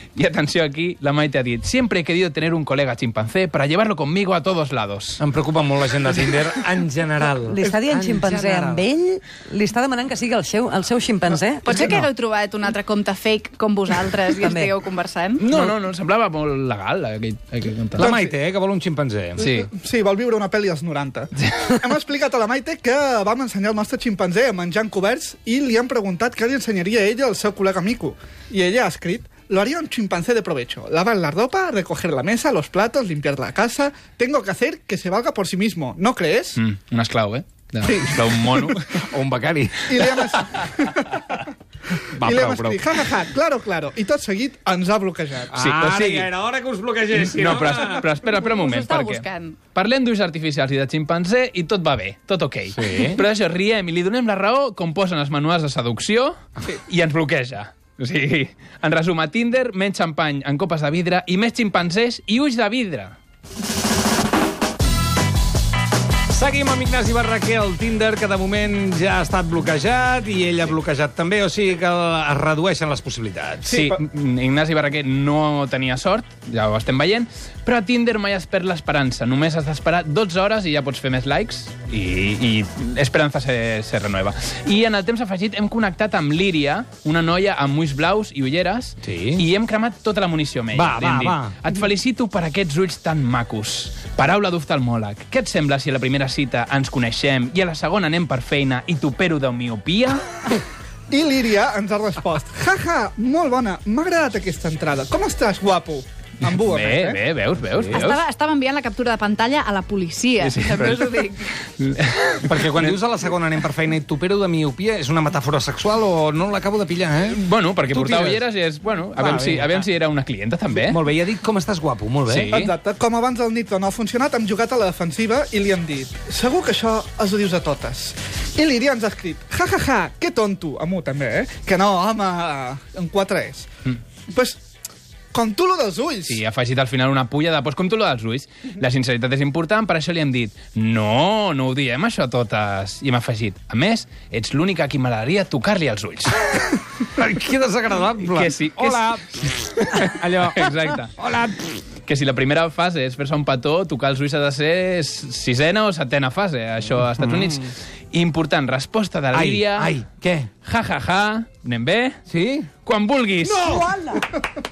I atenció aquí, la Maite ha dit, siempre he querido tener un colega chimpancé para llevarlo conmigo a todos lados. Em preocupa molt la gent de Tinder en general. Li està dient En ximpanzé general. amb ell, li està demanant que sigui el seu, el seu ximpanzé. Pot ser que hagueu trobat un altre compte fake com vosaltres i També. estigueu conversant? No, no, no, semblava molt legal eh, aquell, aquell contacte. La Maite, eh, que vol un ximpanzé. Doncs Sí. Sí, vol viure una pel·li als 90. Hem explicat a la Maite que vam ensenyar el nostre ximpanzé a menjar en coberts i li han preguntat què li ensenyaria ella al seu col·lega mico. I ella ha escrit, lo haría un chimpancé de provecho. Lavar la ropa, recoger la mesa, los platos, limpiar la casa... Tengo que hacer que se valga por sí mismo, ¿no crees? Mm, un esclau, eh? De- D'un mono. O un becari. I li hem, es... Va, I li hem prou, prou. escrit, ja, ja, ja, claro, claro. I tot seguit ens ha bloquejat. Sí, o sigui- Ara ja era hora que us bloquegessin, Mm, No, però, home. però espera, espera un moment, estava perquè buscant. parlem d'ulls artificials i de ximpanzé i tot va bé, tot ok. Sí. Però això, riem i li donem la raó com posen els manuals de seducció i ens bloqueja. O sigui, en resum, a Tinder, menys xampany en copes de vidre i més ximpanzés i ulls de vidre. Seguim amb Ignasi Barraquer al Tinder, que de moment ja ha estat bloquejat i ell ha bloquejat també, o sigui que es redueixen les possibilitats. Sí, però- mm, Ignasi Barraquer no tenia sort, ja ho estem veient, però a Tinder mai es perd l'esperança. Només has d'esperar 12 hores i ja pots fer més likes i, i esperança se, se renueva. I en el temps afegit hem connectat amb Líria, una noia amb ulls blaus i ulleres, Sí. i hem cremat tota la munició amb ella. Va, Li hem va, dit, va. Et felicito per aquests ulls tan macos. Paraula d'oftalmòleg. Què et sembla si a la primera cita ens coneixem i a la segona anem per feina i t'opero de miopia? I l'Iria ens ha respost, ja, ja, molt bona, m'ha agradat aquesta entrada. Com estàs, guapo? Amb bues, Bé, eh? bé, veus, veus, veus. Estava, estava enviant la captura de pantalla a la policia, Sí, sí, sí, sí, també us però- ho dic. Perquè quan dius a la segona anem per feina i t'opero de miopia, és una metàfora sexual o no l'acabo de pillar, eh? Bueno, perquè Tu portar tires. ulleres és... Bueno, a Va, veure si, vinga, a veure va. si era una clienta, també. Molt bé, ja dic com estàs guapo, molt bé. Sí. Exacte. Com abans el Nitro no ha funcionat, hem jugat a la defensiva i li hem dit segur que això es ho dius a totes. I l'Iria ens ha escrit ja, ja, ja, que tonto, amb un també, eh? Que no, home, en quatre és. Mm. Pues, com tu lo dels ulls. Sí, ha afegit al final una pulla de pos com tu lo dels ulls. Mhm. La sinceritat és important, per això li hem dit no, no ho diem això a totes. I hem afegit, a més, ets l'única a qui m'agradaria tocar-li els ulls. Que desagradable. Que sí, que Hola. Allò. Exacte. Hola. Que si la primera fase és fer-se un petó, tocar els ulls ha de ser sisena o setena fase, això als Estats Units. Important, resposta de la Mm. Ai, Líria. ai, què? Ja, ja, ja, anem bé? Sí? Quan vulguis. No!